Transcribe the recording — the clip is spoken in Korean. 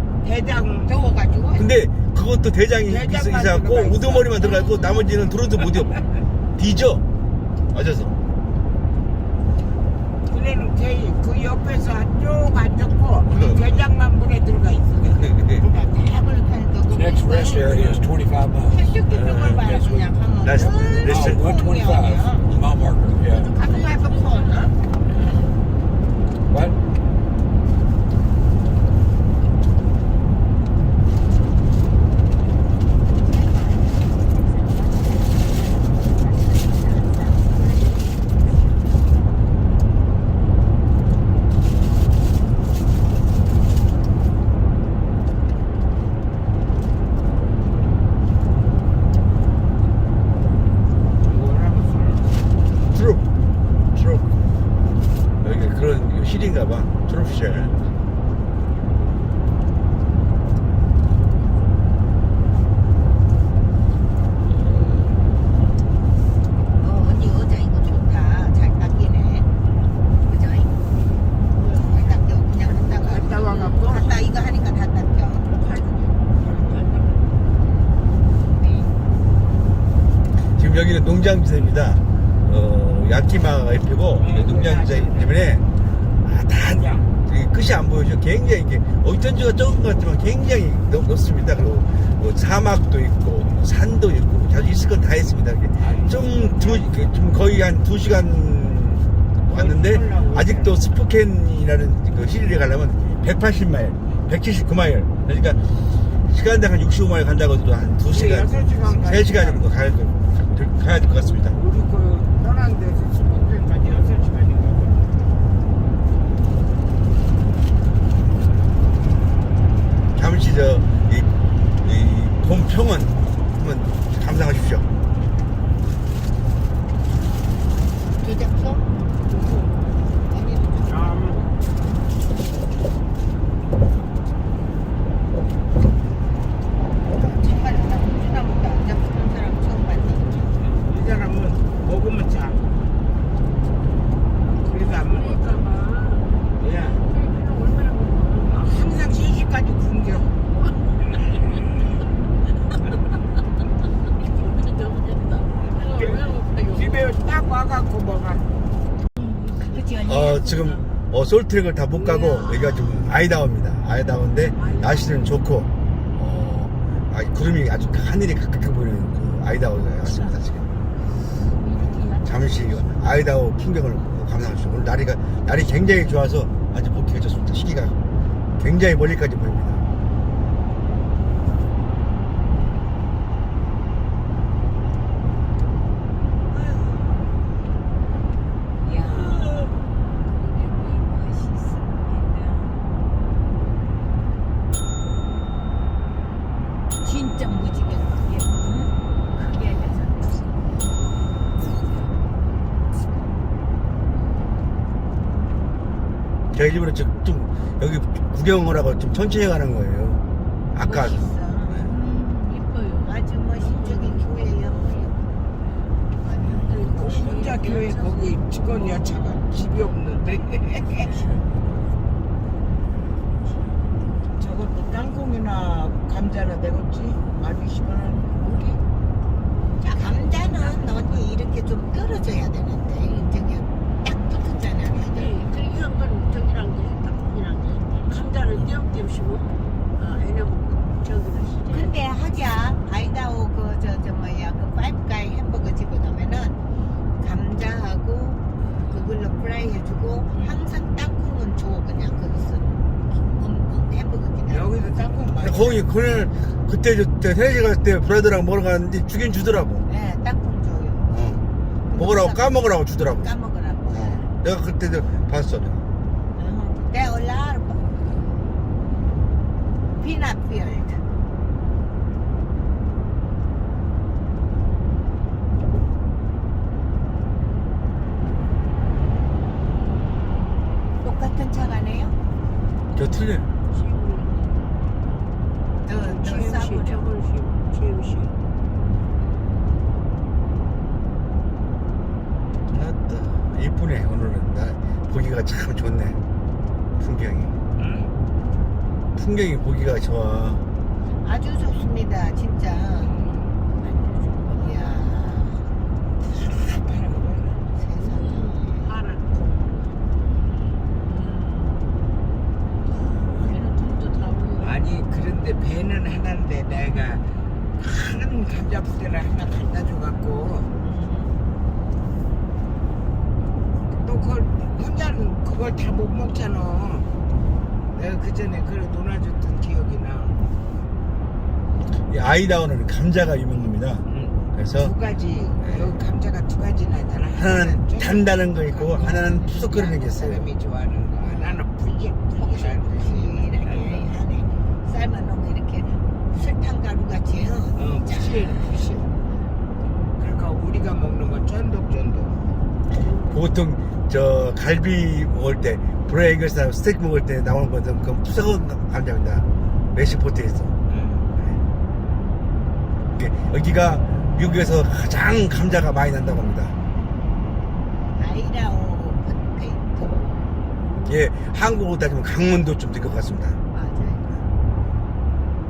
대장 더워가지고 근데 그것도 대장이 대장만 들어가 있어. 우두머리만 들어가 있고 나머지는 들어도 못 뛰어. 뒤져. 맞아서. 그래는 걔, 그 옆에서 쭉 앉았고 대장만 물에 들어가 있어 답을 팔 도 Next rest area is 25 miles. 한쪽 쪽을 봐요 that's 그냥 하면 that's- 늘 that's it. Oh, 125. Mile marker. Yeah. 가끔 가서 폰 What? 트롭. 트롭. 여기 그런 힐인가 봐. 트롭쉘. 어, 언니 여자 이거 좋다. 잘 닦이네. 그죠? 잘 닦여. 그냥 했다가. 갔다 와갖고? 갔다 이거 하니까 다 닦여. 지금 여기는 농장지대입니다. 어, 야키마가 옆이고 농장지대 때문에 아, 다 저기 끝이 안 보여요. 굉장히 이게 어쩐지가 적은 것 같지만 굉장히 넓, 넓습니다. 그리고 뭐 사막도 있고 산도 있고 아주 있을 건다 있습니다. 이렇게 좀, 두, 이렇게 좀 거의 한 두 시간 왔는데 아직도 스포켄이라는 그 시리에 가려면 180마일, 179마일. 그러니까 시간당 한 65마일 간다고 해도 한 2시간, 여섯 시간 가야 3시간 정도 가야 될 것 같습니다. 우리 그 떠난 데서 스포츠까지 여섯 시간인가 봐. 잠시 저, 이, 이, 봄평원 한번 감상하십시오. 조잡소? 언니도 좀 참 정말 나 우주나무도 안 잡는 사람 처음 봤네. 이 사람은 먹으면 자. 그래서 안 먹어. 그러니까 야, 얼마나 먹어. 항상 3시까지 굶겨. 집에 딱 와갖고. 그치 언니? 어, 지금, 어, 솔트랙을 다 못 가고, 여기가 좀 아이다워입니다. 아이다워인데, 날씨는 좋고, 어, 아, 구름이 아주 하늘이 가깝게 보이는 그 아이다워에 왔습니다, 지금. 잠시 아이다워 풍경을 감상하시죠. 오늘 날이가, 날이 굉장히 좋아서 아주 보기가 좋습니다. 시기가 굉장히 멀리까지 보입니다. 야, 맛있습니다. 진짜 무지개 예쁜 크게 해서 제가 일부러 좀, 좀 여기 구경을 하고 좀 천천히 가는 거예요. 아까 멋있어. 음, 이뻐요. 아주 멋진 저기 교회 옆에 아니 혼자 교회 거기 직원 여차가 집이 없는데 저것도 땅콩이나 감자나 되겠지 많이 심어놓은 고기 자, 감자는 언니 이렇게 좀 떨어져야 되는데 저기 딱 붙었잖아. 이- 그 이런 건 저기랑 게 닭고기랑 게 감자는 띄엄띄엄 심어 아 얘네는 저기는 시제 근데 하자 아이다오 그 저 저 뭐야 그 파이브가이 햄버거 집에 가면은 감자하고 그걸로 프라이 해주고 항상 땅콩은 줘 그냥 거기서 음, 음, 햄버거 기다. 여기도 땅콩 많이 거기 그날 그때 저 세례 갔을 때 브라더랑 먹으러 갔는데 주긴 주더라고. 네, 땅콩 줘요. 어. 먹으라고 까먹으라고 주더라고. 까먹으라고. 어. 내가 그때 도 봤어. 내가. Peanut field. 똑같은 차가네요? 저 틀려. 더, 더 GMC 싸구려. 저건 GMC 아따 이쁘네 오늘은 나 보기가 참 좋네. 풍경이. 풍경이 보기가 좋아. 아주 좋습니다, 진짜. 이야, 세상에. 모여 아니 그런데 배는 하나인데 내가 큰 감자 부대를 하나 갖다 줘갖고 또 그걸 혼자는 그걸 다 못 먹잖아. 내가 그 전에 그래 놀아줬던 기억이 나. 이 아이다운은 감자가 유명합니다. 그래서 두 가지. 여기 감자가 두 가지 나잖아. 하나는 좀 단단한 거 있고 하나는 푸석거리는 게 있어요. 사람이 좋아하는 거. 하나는 푸석푸석한 폭신폭신하게 거 안에 삶아놓으면 이렇게 설탕 가루 같이 어, 푸실 푸실. 그러니까 우리가 먹는 건 쫀득쫀득 보통 저 갈비 먹을 때 브레이크에서 스테이크 먹을 때 나오는 것은 그 푸석한 감자입니다. 메시포테에서. 이게 여기가 미국에서 가장 감자가 많이 난다고 합니다. 아이라오 포테이토. 예, 한국으로 따지면 강원도 좀될것 같습니다.